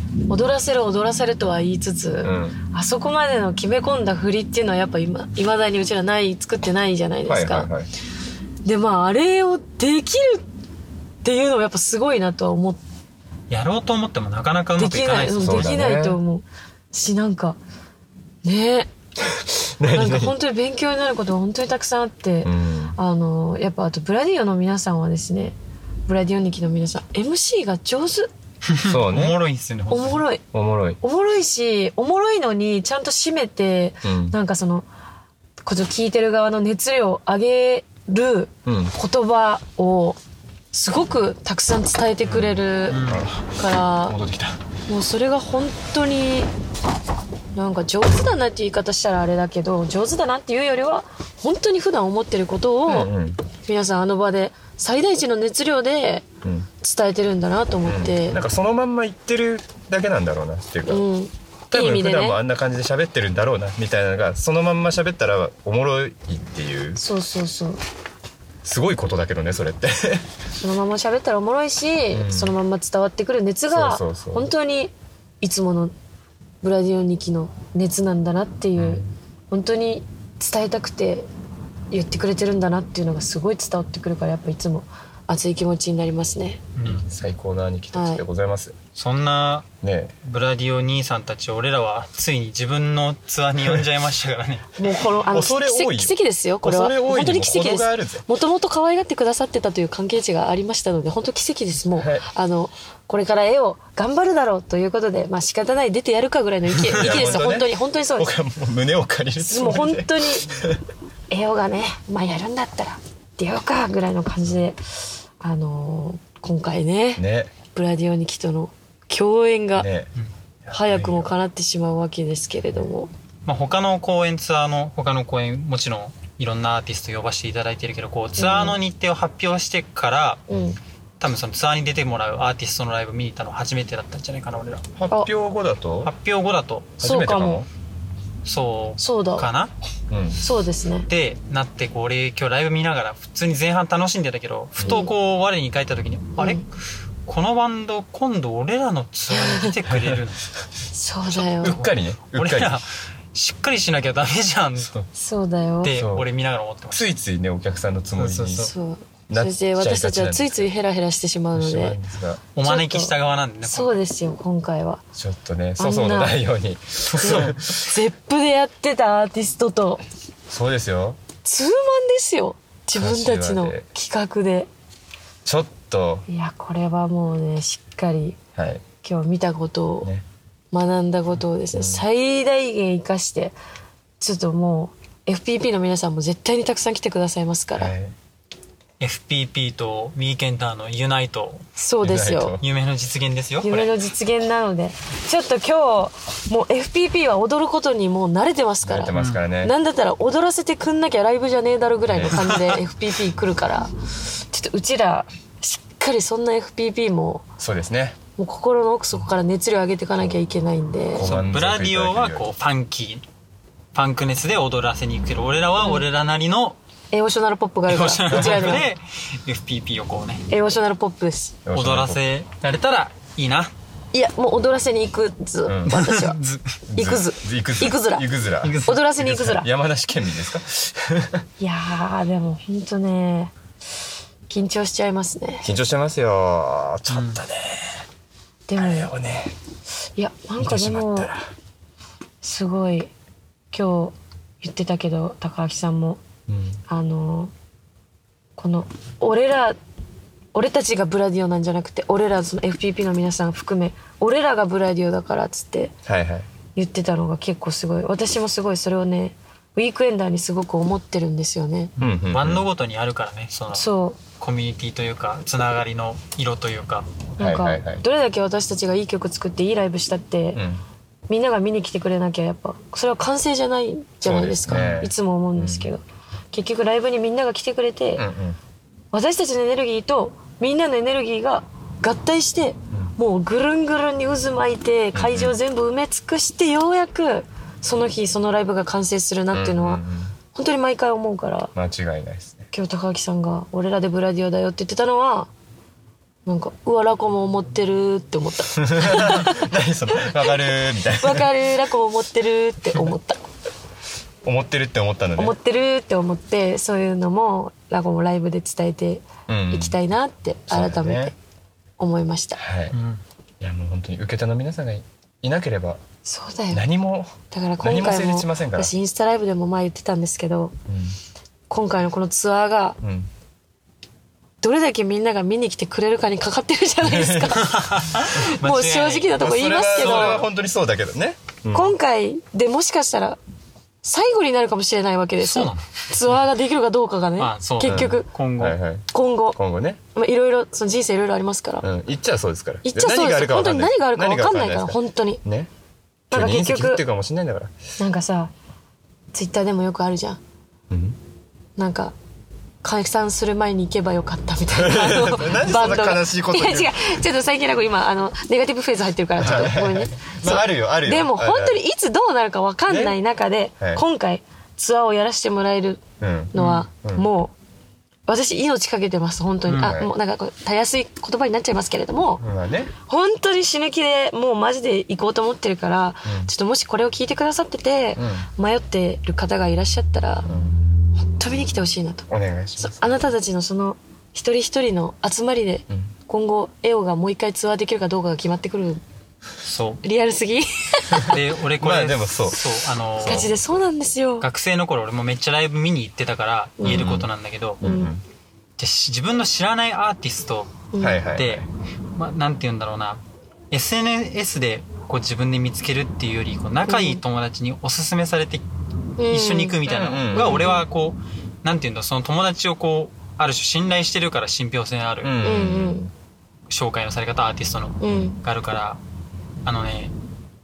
踊らせる踊らせるとは言いつつ、うんあそこまでの決め込んだ振りっていうのはやっぱいまだにうちらない作ってないじゃないではすいか、はいはいでまああれをできるっていうのはやっぱすごいなとは思ってやろうと思ってもなかなかうでまくいきかなないいですうんよそでうだきねないと思うしなんかねえなん何か々本当に勉強になることが本当にたくさんあって、うんあのやっぱあとブラディオの皆さんはですねブラディオニキの皆さん MC が上手そうおもねろいんですよねおもいろいおもろいおもろいしおもろいのにちゃんと締めてうんなんかそのこの聞いてる側の熱量を上げるう言ん葉をすごくたくさん伝えてくれるから、戻ってきたもうそれが本当になんか上手だなっていう言い方したらあれだけど上手だなっていうよりは本当に普段思ってることうをんうん皆さんあの場で最大値の熱量でうん伝えてるんだなと思ってなんかそのまんま言ってるだけなんだろうなっていうか、うん、い多い意分味普で段もねあんな感じで喋ってるんだろうなみたいなのがそのまんま喋ったらおもろいっていうそうそうそうすごいことだけどねそれってそのまま喋ったらおもろいし、うんそのまんま伝わってくる熱がそうそうそう本当にいつものブラディオニキの熱なんだなっていう、うん本当に伝えたくて言ってくれてるんだなっていうのがすごい伝わってくるからやっぱいつも熱い気持ちになりますね。うん 最高な兄貴たちでございます、そんなねブラディオ兄さんたち俺らはついに自分のツアーに呼んじゃいましたからねもうこのあの奇恐れ多跡いよ奇跡ですよこれは恐れ多いにも本当に奇跡で程があるぜすもともと可愛がってくださってたという関係値がありましたので本当奇跡ですもう、はいあのこれから絵を頑張るだろうということでまあ仕方ない出てやるかぐらいの意見意見ですよ いや本当本当にね本当にそうで僕すはもう胸を借りるつももう本りで当に絵をがねまあやるんだったら出ようかぐらいの感じであのー今回ねねブラディオニキとの共演がね早くも叶ってしまうわけですけれども、まあ他の公演ツアーの他の公演もちろんいろんなアーティスト呼ばせていただいてるけどこうツアーの日程を発表してから、うん、多分そのツアーに出てもらうアーティストのライブ見に行ったの初めてだったんじゃないかな俺ら発発表後だと表後だと初めてかもそそううかだなうんそうですねでなってこう俺今日ライブ見ながら普通に前半楽しんでたけどふとこう我に返った時に、あれ、うんこのバンド今度俺らのツアーに来てくれるそうだようっかりねうっ俺かりらしっかりしなきゃダメじゃんっそうそうだよてそう俺見ながら思ってましついついねお客さんのつもりにそうそうそそうそなっれで私たちはついついヘラヘラしてしまうのしまうんでですがたお招きした側なんでねそうですよ今回はちょっとね粗相のないようにそうゼップでやってたアーティストとそうですよツーマンですよ自分たちの企画でちょっといやこれはもうねしっかりはい今日見たことをね学んだことをですね最大限生かしてちょっともう FPP の皆さんも絶対にたくさん来てくださいますから、はい FPP とウィーケンダーのユナイトそうですよ意外と夢の実現ですよこ夢れの実現なのでちょっと今日もう FPP は踊ることにもう慣れてますか慣れらてますからねなんだったら踊らせてくんなきゃライブじゃねえだろぐらいの感 じで FPP 来るからちょっとうちらしっかりそんな FPP もそうですねもう心の奥底から熱量上げていかなきゃいけないんでこそう満足ブラディオはこうファンキーパンク熱で踊らせに行くけど俺らは俺らなりのエモーショナルポップがあエるかモーショナらルうポちらッにプはで FPP をこうねエモーショナルポップです踊らせられたらいいないやもう踊らせに行くず、ん私 はず行くず行くず行くずら行くずら行く踊らせに行くずら山梨県民ですか いやーでもほんとね緊張しちゃいますね緊張してますよちょっとね、でももうねいやなん見かてでしまっもたらすごい今日言ってたけど高明さんもうんあのこの俺ら俺たちがブラディオなんじゃなくて俺らその FPP の皆さん含め俺らがブラディオだからっつってはいはい言ってたのが結構すごい私もすごいそれをねウィークエンダーにすごく思ってるんですよね。うんうんうんバンドごとにあるからねそのそうコミュニティというかつながりの色というかなんはかいはいはいどれだけ私たちがいい曲作っていいライブしたって、うんみんなが見に来てくれなきゃやっぱそれは完成じゃないじゃないですかそうですねいつも思うんですけど、結局ライブにみんなが来てくれて、うんうん私たちのエネルギーとみんなのエネルギーが合体して、もうぐるんぐるんに渦巻いて会場全部埋め尽くしてようやくその日そのライブが完成するなっていうのは、んんん本当に毎回思うから間違いないですね今日高明さんが「俺らでブラディオだよ」って言ってたのはなんかうわラコも思ってるって思った。 何その分かるみたいなわかるラコも思ってるって思った思ってるって思ったのね思ってるって思ってそういうのもラコもライブで伝えていきたいなってうん改そうだめてね思いました、はい、ういんやもう本当に受け手の皆さんがいいなければそうだよ何も、だから何今も回成も立しませんから私インスタライブでも前言ってたんですけど今回のこのツアーがうんうん、どれだけみんなが見に来てくれるかにかかってるじゃないです かもう正直なとこ言いますけそれはそれはど本当にそうだけどね、うん今回でもしかしたら最後になるかもしれないわけですそうよなのツアーができるかどうかがねあそう結局今後、はいはい今後今後ね、まあ、いろいろその人生いろいろありますから、うん、言っちゃそうですから言っちゃそう何でがあするよか本分当にかんな何いがあるか分かんないから何が分本当にねなん今か日隕結石降ってる局かもしれないんだからなんかさツイッターでもよくあるじゃんうんなんか解散する前に行けばよかったみたい なあのなんでそんなが悲しいこと言うや違うちょっと最近なんか今あのネガティブフェーズ入ってるからちょっとごめんね、 まああるよあるよでもあるある本当にいつどうなるかわかんない中で、ねはい今回ツアーをやらせてもらえるうんのは、うんもう私命かけてます本当に、うんあもうなんかこうたやすい言葉になっちゃいますけれども、まあね本当に死ぬ気でもうマジで行こうと思ってるから、うんちょっともしこれを聞いてくださってて、迷ってる方がいらっしゃったら、うん飛びに来てほしいなとお願いしそますあなたたちのその一人一人の集まりで、うん今後エオがもう一回ツアーできるかどうかが決まってくるそリアルすぎう。で、俺これ、 まあでもそうあのーガチでそうなんですよ学生の頃俺もめっちゃライブ見に行ってたからうん言えることなんだけど、ううんんじゃし自分の知らないアーティストうんはいはいで、まあ、なんて言うんだろうな SNS でこう自分で見つけるっていうよりこう仲いい友達におすすめされてうん一緒に行くみたいなうんうのんが俺はこうなんて言うんだその友達をこうある種信頼してるから信憑性あうるうんん紹介のされ方アーティストのうんうんがあるからあのね、